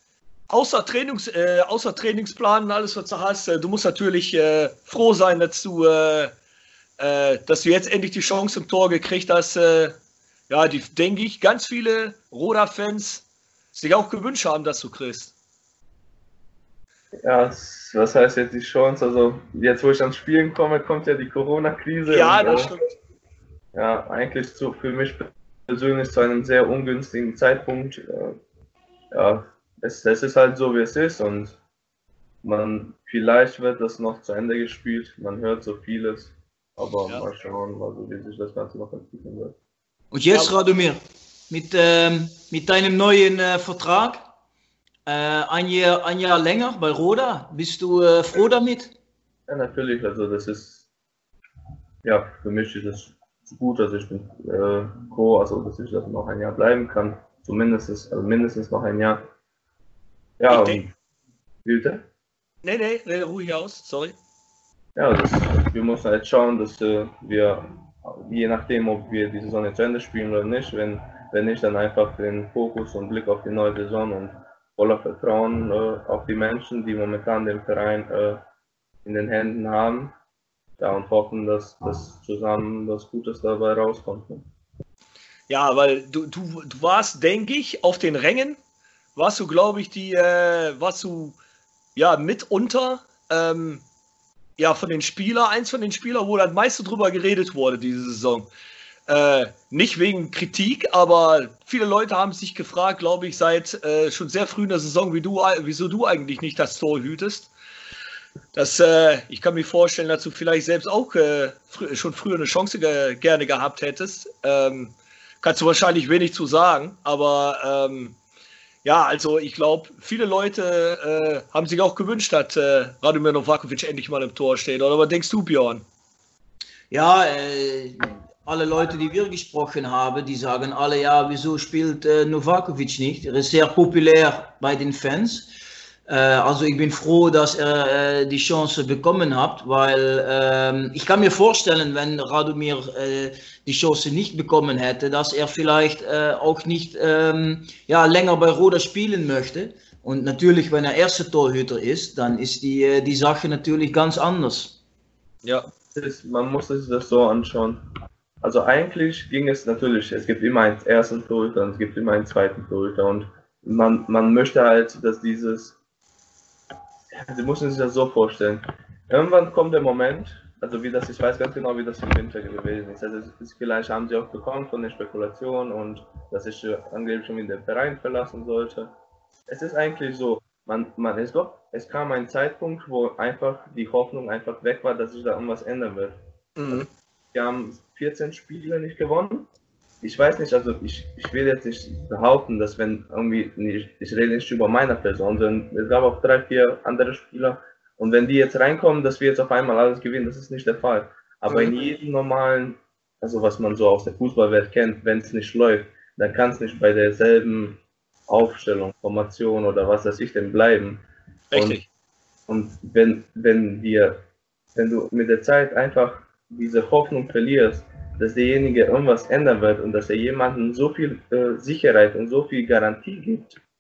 außer, Trainings, äh, außer Trainingsplan und alles, was du hast, äh, du musst natürlich äh, froh sein, dass du, äh, äh, dass du jetzt endlich die Chance im Tor gekriegt hast. Äh, ja, die, denke ich, ganz viele Roda-Fans sich auch gewünscht haben, dass du kriegst. Ja, was heißt jetzt die Chance? Also, jetzt, wo ich ans Spielen komme, kommt ja die Corona-Krise. Ja, und, das stimmt. Ja, eigentlich zu, für mich persönlich zu einem sehr ungünstigen Zeitpunkt. ja, es, es ist halt so, wie es ist und man, vielleicht wird das noch zu Ende gespielt, man hört so vieles, aber ja. mal schauen, also, wie sich das Ganze noch entwickeln wird. Und jetzt, Radomir, mit, ähm, mit deinem neuen äh, Vertrag, äh, ein, Jahr, ein Jahr länger bei Roda, bist du äh, froh damit? Ja, natürlich, also das ist, ja, für mich ist es gut, also ich bin äh, froh, also dass ich das noch ein Jahr bleiben kann, zumindest also mindestens noch ein Jahr. Ja, ich denk... Bitte? Nee, nee, rede ruhig aus, sorry. Ja, das, wir müssen halt schauen, dass äh, wir, je nachdem, ob wir die Saison jetzt zu Ende spielen oder nicht, wenn, wenn nicht, dann einfach den Fokus und Blick auf die neue Saison und voller Vertrauen äh, auf die Menschen, die momentan den Verein äh, in den Händen haben. Ja, und hoffen, dass, dass zusammen was Gutes dabei rauskommt. Ne? Ja, weil du, du, du warst, denke ich, auf den Rängen warst du, glaube ich, die, äh, warst du ja mitunter ähm, ja von den Spielern, eins von den Spielern, wo das meiste drüber geredet wurde diese Saison. Äh, nicht wegen Kritik, aber viele Leute haben sich gefragt, glaube ich, seit äh, schon sehr früh in der Saison, wie du, wieso du eigentlich nicht das Tor hütest. Das, äh, ich kann mir vorstellen, dass du vielleicht selbst auch äh, fr schon früher eine Chance ge gerne gehabt hättest. Ähm, kannst du wahrscheinlich wenig zu sagen, aber ähm, ja, also ich glaube, viele Leute äh, haben sich auch gewünscht, dass äh, Radomir Novakovic endlich mal im Tor steht. Oder was denkst du, Björn? Ja, äh, alle Leute, die wir gesprochen haben, die sagen alle, ja, wieso spielt äh, Novakovic nicht? Er ist sehr populär bei den Fans. Äh, also ich bin froh, dass er äh, die Chance bekommen hat, weil ähm, ich kann mir vorstellen, wenn Radomir äh, die Chance nicht bekommen hätte, dass er vielleicht auch nicht ähm, ja, länger bei Roda spielen möchte. Und natürlich, wenn er erste Torhüter ist, dann ist die, die Sache natürlich ganz anders. Ja. Ist, man muss sich das so anschauen. Also eigentlich ging es natürlich, es gibt immer einen ersten Torhüter und es gibt immer einen zweiten Torhüter und man, man möchte halt, dass dieses Sie müssen sich das so vorstellen. Irgendwann kommt der Moment, also wie das, ich weiß ganz genau, wie das im Winter gewesen ist. Also vielleicht haben sie auch bekommen von der Spekulation und dass ich angeblich schon wieder den Verein verlassen sollte. Es ist eigentlich so, man, man ist doch, es kam ein Zeitpunkt, wo einfach die Hoffnung einfach weg war, dass sich da irgendwas ändern wird. Mhm. Wir haben 14 Spiele nicht gewonnen ich weiß nicht, also ich, ich will jetzt nicht behaupten, dass wenn irgendwie, ich, ich rede nicht über meine Person, sondern es gab auch drei, vier andere Spieler und wenn die jetzt reinkommen, dass wir jetzt auf einmal alles gewinnen, das ist nicht der Fall. Aber mhm. in jedem normalen, also was man so aus der Fußballwelt kennt, wenn es nicht läuft, dann kann es nicht bei derselben Aufstellung, Formation oder was weiß ich denn bleiben. Richtig. Und, und wenn, wenn wir, wenn du mit der Zeit einfach diese Hoffnung verlierst, dass derjenige irgendwas ändern wird und dass er jemandem so viel äh, Sicherheit und so viel Garantie gibt,